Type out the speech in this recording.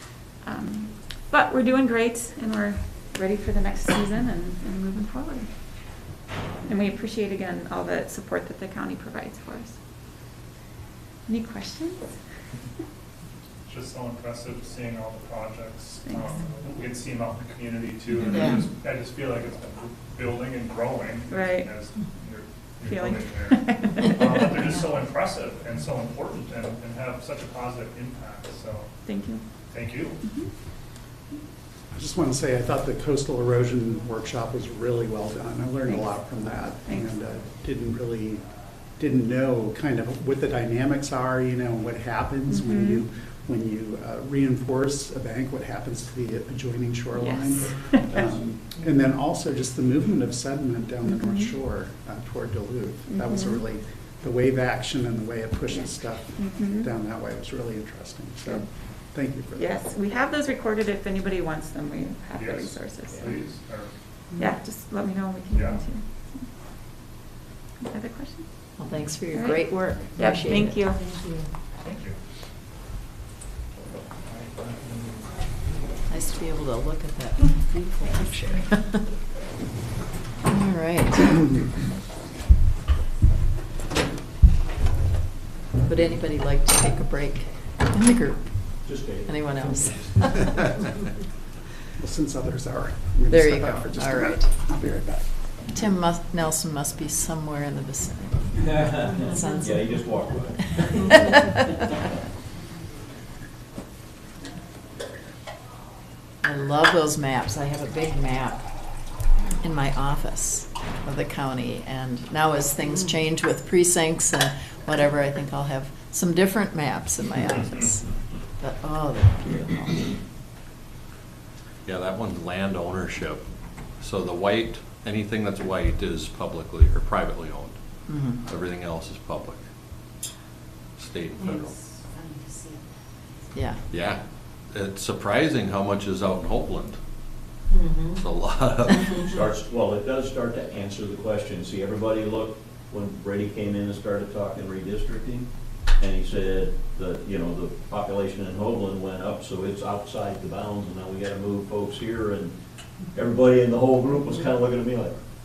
Um, But we're doing great and we're ready for the next season and, and moving forward. And we appreciate again all the support that the county provides for us. Any questions? It's Just so impressive seeing all the projects um, Thanks. that we had seen out in the community too. And I Yeah. just, I just feel like it's been building and growing. Right. As you're, you're Feeling? building there. Um, but They're just so impressive and so important and, and have such a positive impact, so Thank you. thank you. I just want to say, I thought the coastal erosion workshop was really well done. I learned a lot from that. Thanks. And uh, didn't really, didn't know kind of what the dynamics are, you know, what happens when Mhm. you, when you uh, reinforce a bank, what happens to the adjoining shoreline. Mm-hmm. Yes. Um, And then also just the movement of sediment down the North Mhm. Shore uh, toward Duluth. That was a Mhm. really, the wave action and the way it pushes stuff Mhm. down that way was really interesting. So, Good. thank you for that. Yes, we have those recorded if anybody wants them, we have the Yes, resources. Please, or, Yeah, just let me know, and we can get Yeah. into Other questions? Well, thanks for All your right. great work. Yeah, Appreciate thank it. you. Thank you. thank you. Nice to be able to look at Mm-hmm. that beautiful picture. All right. Would anybody like to take a break in the group? Just a. Anyone else? Well, since others are. I'm gonna There you step go. out for just a All minute. right. I'll be right back. Tim must, Nelson must be somewhere in the vicinity. Sounds Yeah, like- he just walked away. I love those maps. I have a big map in my office of the county, and now as things change with precincts and whatever, I think I'll have some different maps in my office. But, oh, they're beautiful. Yeah, that one's land ownership. So the white, anything that's white is publicly or privately owned. Mhm. Everything else is public, state and federal. Yeah. Yeah, it's surprising how much is out in Hopeland. It's a lot It of, Starts, well, it does start to answer the question. See, everybody looked, when Brady came in and started talking redistricting, and he said that, you know, the population in Hoagland went up, so it's outside the bounds, and now we gotta move folks here, and everybody in the whole group was kinda looking at me